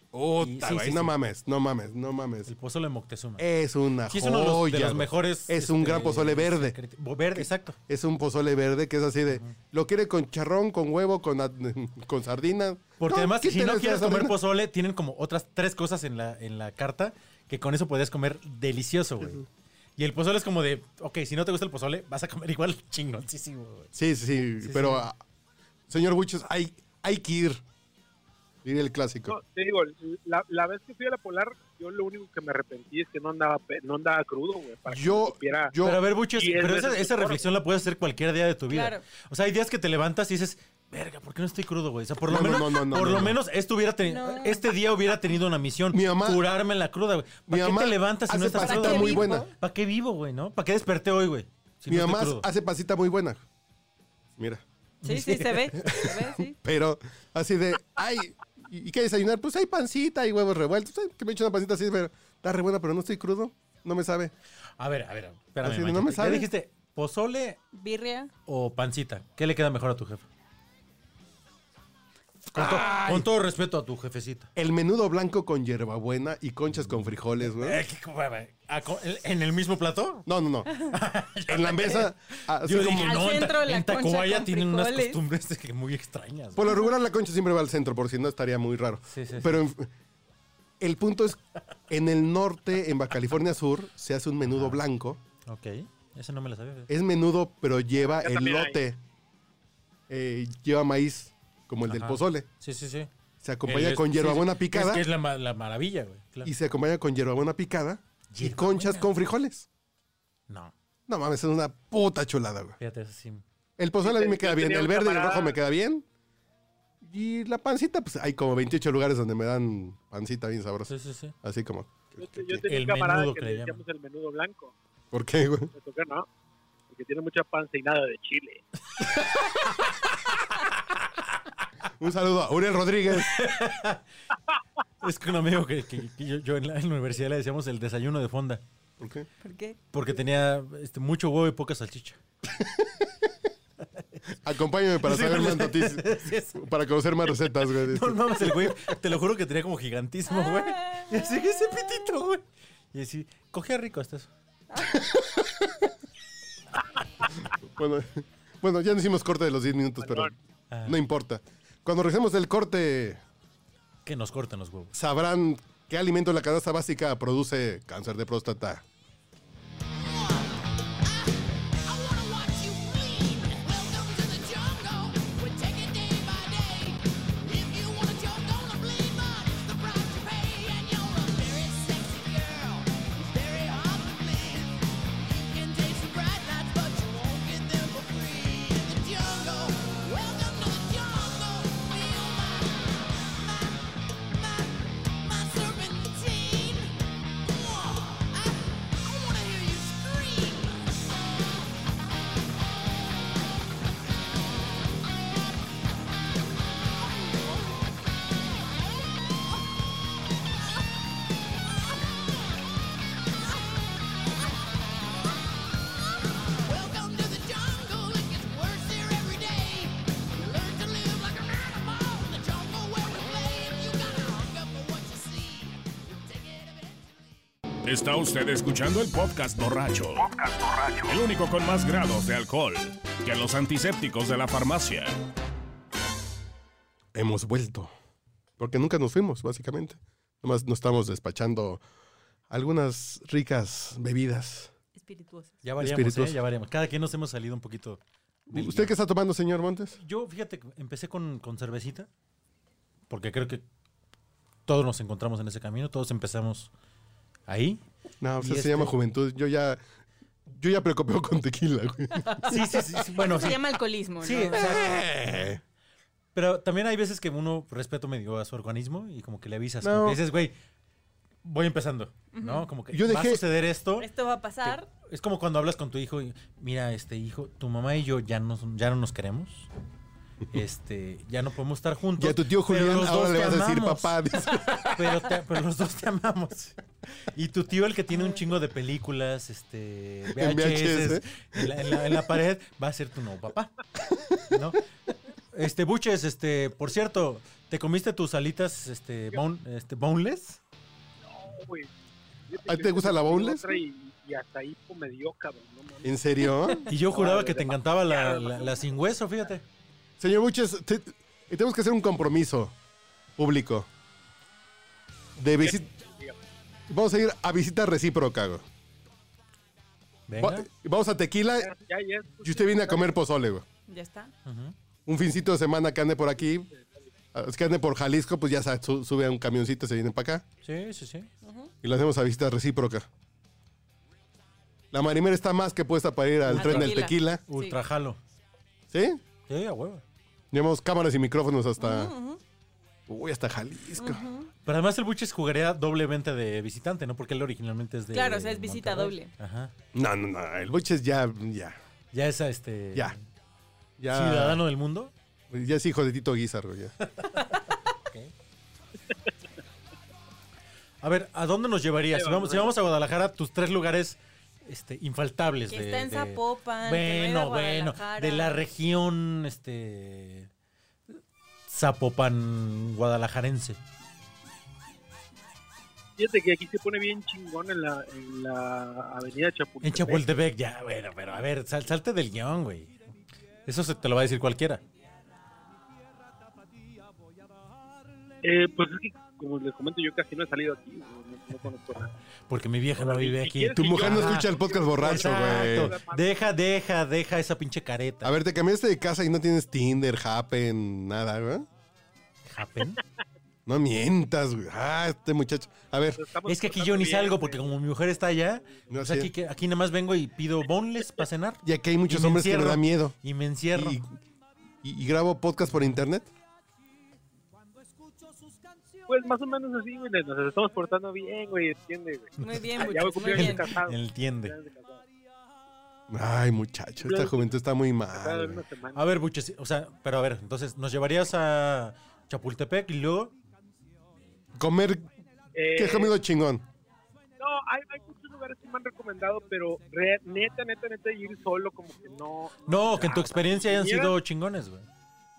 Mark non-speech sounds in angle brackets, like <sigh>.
Puta, sí, güey, sí, no sí. mames, no mames, no mames. El pozole Moctezuma. Es una Sí, es joya. uno de los- de los mejores. este, Es un gran pozole verde. secret- bo- Verde, exacto. Es un pozole verde que es así de. Lo quiere con charrón, con huevo, con, a- <laughs> con sardina. Porque No, además, si quítale no la quieres sardina. comer pozole, tienen como otras tres cosas en la, en la carta que con eso podrías comer delicioso, güey. Y el pozole es como de, ok, si no te gusta el pozole, vas a comer igual <laughs> chingoncísimo, güey. Sí, sí, sí. Sí, pero, sí. ah, señor Buches, hay, hay que ir. Diría el clásico. No, te digo, la, la vez que fui a la Polar, yo lo único que me arrepentí es que no andaba, pe- no andaba crudo, güey. Para que Yo- no supiera- Yo, pero a ver, Buches, Y es pero de esa, esos esa foros. reflexión la puedes hacer cualquier día de tu vida. Claro. O sea, hay días que te levantas y dices, verga, ¿por qué no estoy crudo, güey? O sea, por lo No, no, menos, no, no, no, por no, lo no. menos esto hubiera teni- No. este día hubiera tenido una misión, Mi mamá- curarme la cruda, güey. mi ¿Para qué mamá te levantas si no hace estás pasita crudo? muy güey? buena. ¿Para qué vivo, güey, no? ¿Para qué desperté hoy, güey? si Mi no estoy mamá crudo? hace pasita muy buena. Mira. Sí, sí, se ve. Se <laughs> ve, sí. Pero así de, ay, ¿y y qué desayunar? Pues hay pancita y huevos revueltos. Ay, Que me eche una pancita así, pero está re buena, pero no estoy crudo. No me sabe. A ver, a ver, espérame. Así de, Pues no Manchete. me ¿Ya sabe. dijiste pozole Birria. o pancita? ¿Qué le queda mejor a tu jefe? Con, to- con todo respeto a tu jefecita. El menudo blanco con hierbabuena y conchas con frijoles, güey. Eh, qué co- ah, co- ¿En el mismo plato? No, no, no. <laughs> en la mesa, así Yo como- dije, Al no, en, centro Ta- la en concha Tacubaya con tienen unas frijoles. costumbres de que muy extrañas. Por güey. lo regular la concha siempre va al centro, por si no estaría muy raro. "Ah, Sí, sí, sí. Pero en- el punto es, en el norte, en Baja California Sur, se hace un menudo blanco. Ok, ese no me lo sabía. fíjate. Es menudo, pero lleva Acá también hay. elote. Eh, lleva maíz, como el del Ajá. pozole. Sí, sí, sí. Se acompaña El- con sí, sí. hierbabuena Es picada que es la, ma- la maravilla, güey. claro. y se acompaña con hierbabuena picada y Hierbabuena. conchas con frijoles. No, No mames, es una puta chulada, güey. fíjate, eso sí. El pozole a mí me queda Yo bien, tenía el un verde y el camarada- rojo me queda bien. Y la pancita, pues hay como 28 lugares donde me dan pancita bien sabrosa. Sí, sí, sí. Así como, Yo, te- yo tenía El un camarada menudo que que le le llaman. decíamos el menudo blanco. ¿por qué, güey? Me tocó, no, porque tiene mucha panza y nada de chile. Un saludo a Uriel Rodríguez. Es que un amigo que, que- que yo, yo en, la, en la universidad le decíamos el desayuno de fonda. Ok. ¿Por qué? Porque tenía este, mucho huevo y poca salchicha. <laughs> Acompáñame para Sí, saber güey. más noticias. Sí, es- Para conocer más recetas, güey. No mames, el güey, te lo juro que tenía como gigantismo, güey. Y así que ese pitito, güey. Y así, cogía rico hasta eso. Bueno, bueno, ya no hicimos corte de los 10 minutos, pero Ah. no importa. Cuando regresemos del corte, Que nos cortan los huevos. sabrán qué alimento de la canasta básica produce cáncer de próstata. I wanna watch you bleed. Welcome to the jungle. We take it day by day. If you wanna joke, gonna bleed, but the price you pay, and you're a very sexy girl, very hard to please. You can taste the bright lights, but you won't get them for free in the jungle. Welcome to the jungle. Feel my, my, my, my serpentine. I, I wanna hear you scream. Welcome to the jungle. It gets worse here every day. You learn to live like an animal in the jungle where we play. If you gotta hung up for what you see, you take it eventually. Está usted escuchando el podcast borracho. El único con más grados de alcohol que los antisépticos de la farmacia. Hemos vuelto. Porque nunca nos fuimos, básicamente. Nomás nos estamos despachando algunas ricas bebidas. Espirituosa. Ya variamos, Espirituoso. ¿eh? Ya variamos. Cada quien nos hemos salido un poquito. del ¿Usted guión. qué está tomando, señor Montes? Yo, fíjate, que empecé con, con cervecita. Porque creo que todos nos encontramos en ese camino. Todos empezamos ahí. No, o ¿Y sea, se este? llama juventud. Yo ya. Yo ya preocupeo con tequila, <laughs> güey. Sí, sí, sí. sí, Bueno, Se sí. llama alcoholismo, ah, Sí, ¿no? o sea, Pero también hay veces que uno respeto medio a su organismo y como que le avisas. No. Como que dices, güey, voy empezando. ¿No? Como que Yo va a dejé- suceder esto. Esto va a pasar. Es como cuando hablas con tu hijo y mira, este hijo, tu mamá y yo ya no, son- ya no nos queremos. Este, ya no podemos estar juntos. Y a tu tío pero Julián los ahora dos le te vas a decir amamos. papá. <laughs> dice. Pero, te- pero los dos te amamos. Y tu tío, el que tiene un chingo de películas, este, VHS, En en, VHS. la, en la- en la pared, va a ser tu nuevo papá. ¿no? Este, Buches, este, por cierto, ¿te comiste tus alitas este, bone- este, boneless? No, güey. ¿A ti te gusta la boneless? Otra Y, y hasta ahí pues, me dio, cabrón. No, mames. ¿En serio? Y yo juraba que te encantaba la, la- la sin hueso, fíjate. Señor Buches, te- eh, tenemos que hacer un compromiso público. De visi- Vamos a ir a visita recíproca. güey. Va- Venga. Vamos a tequila Ya, ya, ya, y escuché. usted viene a comer pozole, güey. Ya está. Ujú. Un fincito de semana que ande por aquí. ah, Es que ande por Jalisco, pues ya sa- su- sube a un camioncito, se viene para acá. Sí, sí, sí. Y lo hacemos a visita recíproca. La marimera está más que puesta para ir al Al tren del tequila. tequila. Ultra jalo. ¿Sí? Sí, a huevo. Llevamos cámaras y micrófonos hasta. Uy, hasta Jalisco. Pero además el Buches jugaría doblemente de visitante, ¿no? Porque él originalmente es de. Claro, o sea, es visita Monterrey. doble. Ajá. No, no, no. El Buches ya. Ya. Ya es este. Ya. Ya. Ciudadano del mundo. Ya es hijo de Tito Guizar, güey. ya. <laughs> A ver, ¿a dónde nos llevarías? Si vamos, si vamos a Guadalajara, tus tres lugares este, infaltables. Que de- está en de- Zapopan. que no Bueno, era bueno. Guadalajara. De la región, este. Zapopan guadalajarense. Fíjate que aquí se pone bien chingón en la, en la avenida Chapultepec. En Chapultepec, ya, bueno, pero a ver, sal- salte del guión, güey. Eso se te lo va a decir cualquiera. Eh, pues es que, como les comento, yo casi no he salido aquí. No, no- no conozco nada. Porque mi vieja no vive si aquí. quieres Tu mujer no Ajá. escucha el podcast borracho, güey. Exacto. Deja, deja, deja esa pinche careta. A ver, te cambiaste de casa y no tienes Tinder, Happen, nada, güey. <laughs> Happen. No mientas, güey. Ah, este muchacho. A ver, Estamos Es que aquí yo ni bien, salgo güey. porque como mi mujer está allá, No, pues sí. aquí, que- aquí nada más vengo y pido boneless para cenar ya que hay Y muchos me hombres que encierro. le da miedo. y me encierro. Y, y- y grabo podcast por internet. Pues más o menos así, güey. Nos estamos portando bien, güey. Entiende, güey. Muy bien, Buches, Ya voy a muy cumplir bien. años casados. Entiende. Años de casado. Ay, muchacho, esta juventud está muy Ah, Casado en mal. una güey. semana. A ver, buches, o sea, pero a ver, entonces nos llevarías a Chapultepec y luego Comer, Ah, Eh, ¿qué comido chingón? No, hay, hay muchos lugares que me han recomendado, pero re- neta, neta, neta, ir solo como que no. Ah, no, que en Ah, tu experiencia hayan Mira. sido chingones, güey.